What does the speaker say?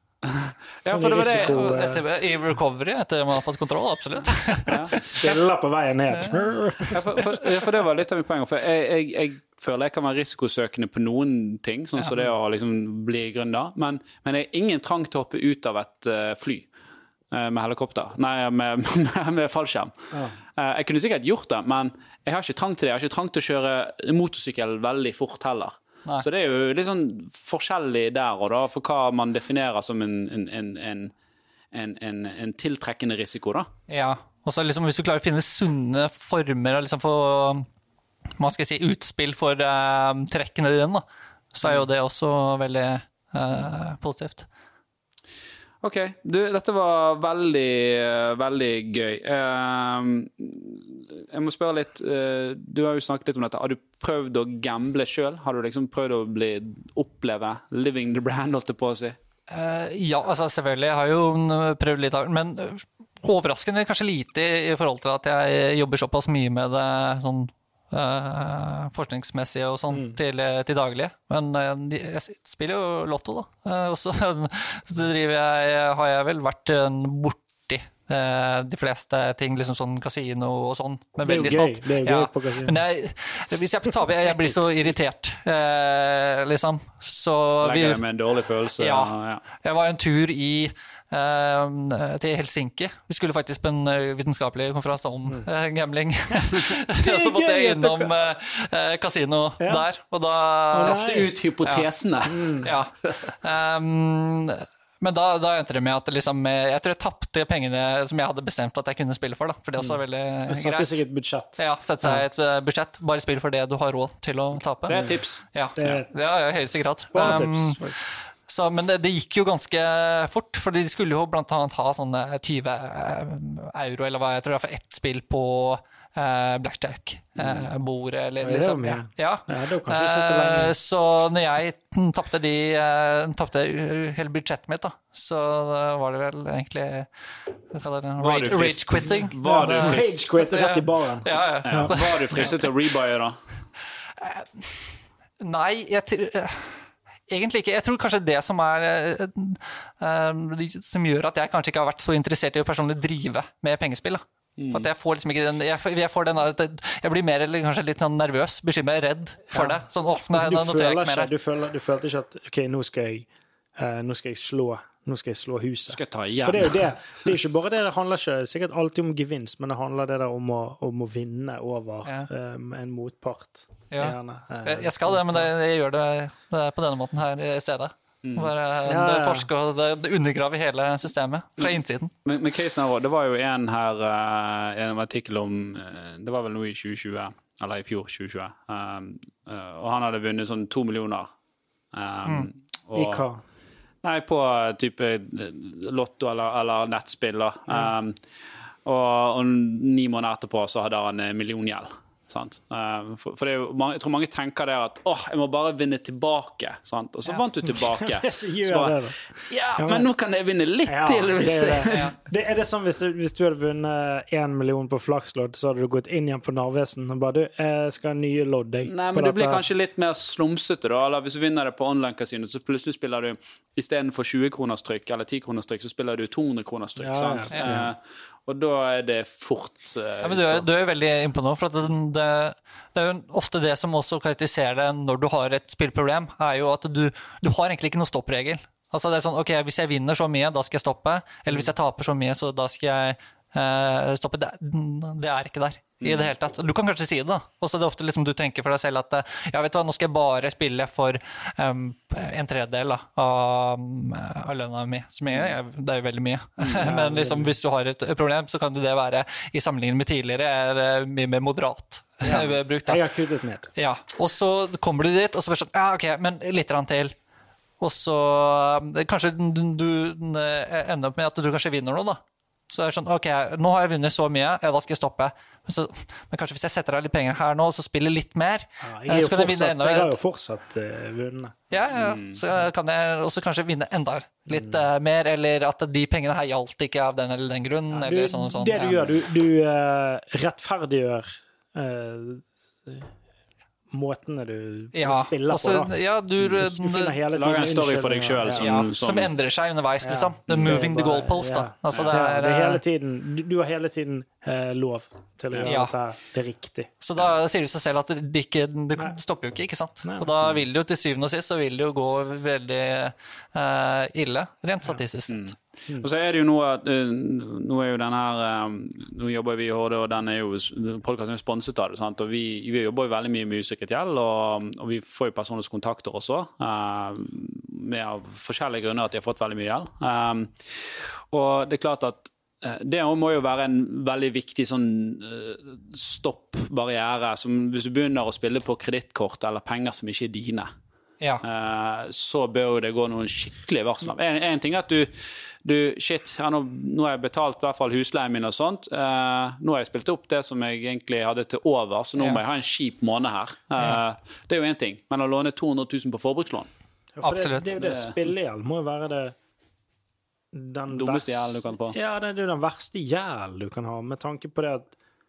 Ja, Sånn for det var det, eh, Etter, I recovery, etter man har fått kontroll, absolutt. Spiller på veien ned. ja, for, for, for det var litt av mitt poeng. For jeg, jeg, jeg føler jeg kan være risikosøkende på noen ting, sånn som det å liksom bli gründer, men, men jeg har ingen trang til å hoppe ut av et eh, fly. eh, Med helikopter. Nei, med, med, med fallskjerm. Ja. Jeg kunne sikkert gjort det, men jeg har ikke trang til det. Jeg har ikke trang til å kjøre motorsykkel veldig fort heller. Nei. Så det er jo litt sånn forskjellig der og da, for hva man definerer som en, en, en, en, en, en, en tiltrekkende risiko, da. Ja, og så liksom, Hvis du klarer å finne sunne former liksom få hva skal si, utspill for eh, trekkene dine, da, så er jo det også veldig eh, positivt. Ok, du, dette var veldig, eh, veldig gøy. Eh, jeg må spørre litt, du har jo snakket litt om dette. Har du prøvd å gamble sjøl? Har du liksom prøvd å bli, oppleve living the brand, holdt jeg på å si? Ja, altså selvfølgelig. Jeg har jo prøvd litt av det, men overraskende kanskje lite i, forhold til at jeg jobber såpass mye med det sånn forskningsmessige og sånn til, til daglig. Men eh, jeg spiller jo lotto, da. Eh, og så det driver jeg, har jeg vel vært eh, borti eh, de fleste ting, liksom sånn kasino og sånn. Men Det er veldig smått. Det er jo gøy på kasino. Men jeg, hvis jeg taper, jeg, jeg blir så irritert, eh, liksom. Så vi, Legger deg med en dårlig følelse? Ja. ja. jeg var en tur i eh, til Helsinki. Vi skulle faktisk på en eh, vitenskapelig konferanse om eh, gambling. Så måtte jeg innom eh, eh, kasino Ja. der, og da Kaste ut hypotesene. ja. Um, men da, da endte det med at liksom, eh, jeg tror jeg tapte pengene som jeg hadde bestemt at jeg kunne spille for. Da, for det også var veldig mm. greit. Sette seg et budsjett. Ja, Sette seg et eh, budsjett. Bare spill for det du har råd til å tape. Det er tips. Ja, Det er- ja, i høyeste grad. Um, tips. Så, men det, det gikk jo ganske fort, for de skulle jo annet ha sånne 20 euro, eller hva jeg tror det er for ett spill på eh, blackjack-bordet, eller Oi, det var liksom. Ja. ja. Eh, så når jeg mm, tapte de eh, tapte hele budsjettet mitt, da, så var det vel egentlig hva kaller det, Var du rage, frist- rage quitting. Var du Ja, frist- Rage quit rett i baren. Ja, ja. ja, var du fristet til å rebuye, da? Nei, jeg tror Egentlig ikke. Jeg tror kanskje det som er eh, eh, Som gjør at jeg kanskje ikke har vært så interessert i å personlig drive med pengespill. Da. For at jeg får liksom ikke den Jeg, jeg får den der, jeg blir mer eller kanskje litt sånn nervøs, bekymret, redd for det. Sånn, åh, nei, du, føler ikke du, føler, du følte ikke at OK, nå skal jeg, uh, nå skal jeg slå nå skal jeg slå huset. Skal jeg ta For det er jo det. Det er ikke bare det, det handler ikke sikkert alltid om gevinst, men det handler det der om å, om å vinne over Ja. um, en motpart. Ja. Gjerne. uh, Jeg jeg skal det, men det, jeg gjør det, det på denne måten her i stedet. Bare Ja, ja, ja. forske og det, det undergraver hele systemet fra innsiden. Men, men casen her, det var jo en her eh, En artikkel om eh, Det var vel nå i 2020, eller i fjor 2020. Um, eh, og han hadde vunnet sånn to millioner. Um, I og- hva? Nei, på eh, type eh, lotto eller, eller nettspill. Mm. Um, og, og ni måneder etterpå så hadde han eh, milliongjeld. Sant? Um, for, for det er jo, jeg tror mange tenker det at åh, jeg må bare vinne tilbake. Sant? Og så vant du tilbake. Er det Så bare. Ja, men nå kan jeg vinne litt Ja, til. det Hvis er, jeg, det. Det, er det sånn hvis, hvis du hadde vunnet én million på flakslodd, så hadde du gått inn igjen på Narvesen og bare du, jeg skal ha nye lodd, jeg. Nei, men du blir kanskje litt mer slumsete, da. Eller hvis du vinner det på online-kasino, så plutselig spiller du istedenfor 20 kroners trykk eller 10 kroners trykk, så spiller du 200 kroners trykk. Ja, ja, sant? ja. Og da er det fort uh, Ja, men du er, du er veldig innpå nå, for at det, det, det er jo ofte det som også karakteriserer det når du har et spillproblem, er jo at du, du har egentlig ikke noen stoppregel. Altså det er sånn, ok, Hvis jeg vinner så mye, da skal jeg stoppe. Eller hvis jeg taper så mye, så da skal jeg uh, stoppe. Det, det er ikke der i det hele tatt. Du kan kanskje si det, da. Og så er det ofte liksom du tenker for deg selv at eh, ja, vet du hva, nå skal jeg bare spille for um, en tredjedel da, av, av lønna mi. Som er, det er jo veldig mye. Men liksom, hvis du har et problem, så kan det være i sammenligning med tidligere er mye mer moderat bruk. da. Jeg har kuttet ned. Ja, og så kommer du dit, og så bare sånn, ja, ok, men litt til. Og så eh, kanskje du, du eh, ender opp med at du kanskje vinner noe, da. Så er det sånn, ok, nå har jeg vunnet så mye, ja, da skal jeg stoppe. Men, så, men kanskje hvis jeg setter av litt penger her nå, så spiller litt mer, Ja, eh, jeg, er så kan jeg vinne enda jeg har jo fortsatt uh, vunnet. Ja, ja, så kan jeg også kanskje vinne enda litt uh, mer, eller at de pengene her gjaldt ikke av den eller den grunn, Du, eller sånn og sånn. det du ja. gjør, du, du uh, rettferdiggjør eh, måtene du Ja, spiller altså, på, da. ja, du, Du finner hele tiden Lager en story for deg selv unnskyldninger. som- ja, som endrer seg underveis, liksom. The Det moving the goalpost, da. Altså, Ja, det er, det er eh, hele tiden, du, du har hele tiden eh, lov til å gjøre Ja. dette. Det er riktig. Så da sier det seg selv at det, det ikke, det stopper jo ikke, ikke sant? Nei. Og da vil det jo til syvende og sist så vil det jo gå veldig eh, ille, rent statistisk sett. Og så er det jo noe at uh, Nå er jo den her eh, Nå jobber vi i HD, og den er jo podkasten er sponset av det. sant? Og vi, vi jobber jo veldig mye med usikret gjeld, og, og vi får jo personlige kontakter også. Uh, med av forskjellige grunner at de har fått veldig mye gjeld. Um, og det er klart at det må jo være en veldig viktig sånn stoppbarriere. stopp-barriere. som Hvis du begynner å spille på kredittkort eller penger som ikke er dine, Ja. Eh, så bør jo det gå noen skikkelige varsler. En, en ting er at du, du Shit, ja, nå, nå har jeg betalt i hvert fall husleien min og sånt. Eh, nå har jeg spilt opp det som jeg egentlig hadde til over, så nå Ja. må jeg ha en kjip måned her. Eh, Det er jo én ting. Men å låne 200 000 på forbrukslån Ja, for Absolutt. Det, det er jo det. Spillegjeld må jo være det den Dummeste gjelden du kan få. Ja, det er jo den verste gjelden du kan ha, med tanke på det at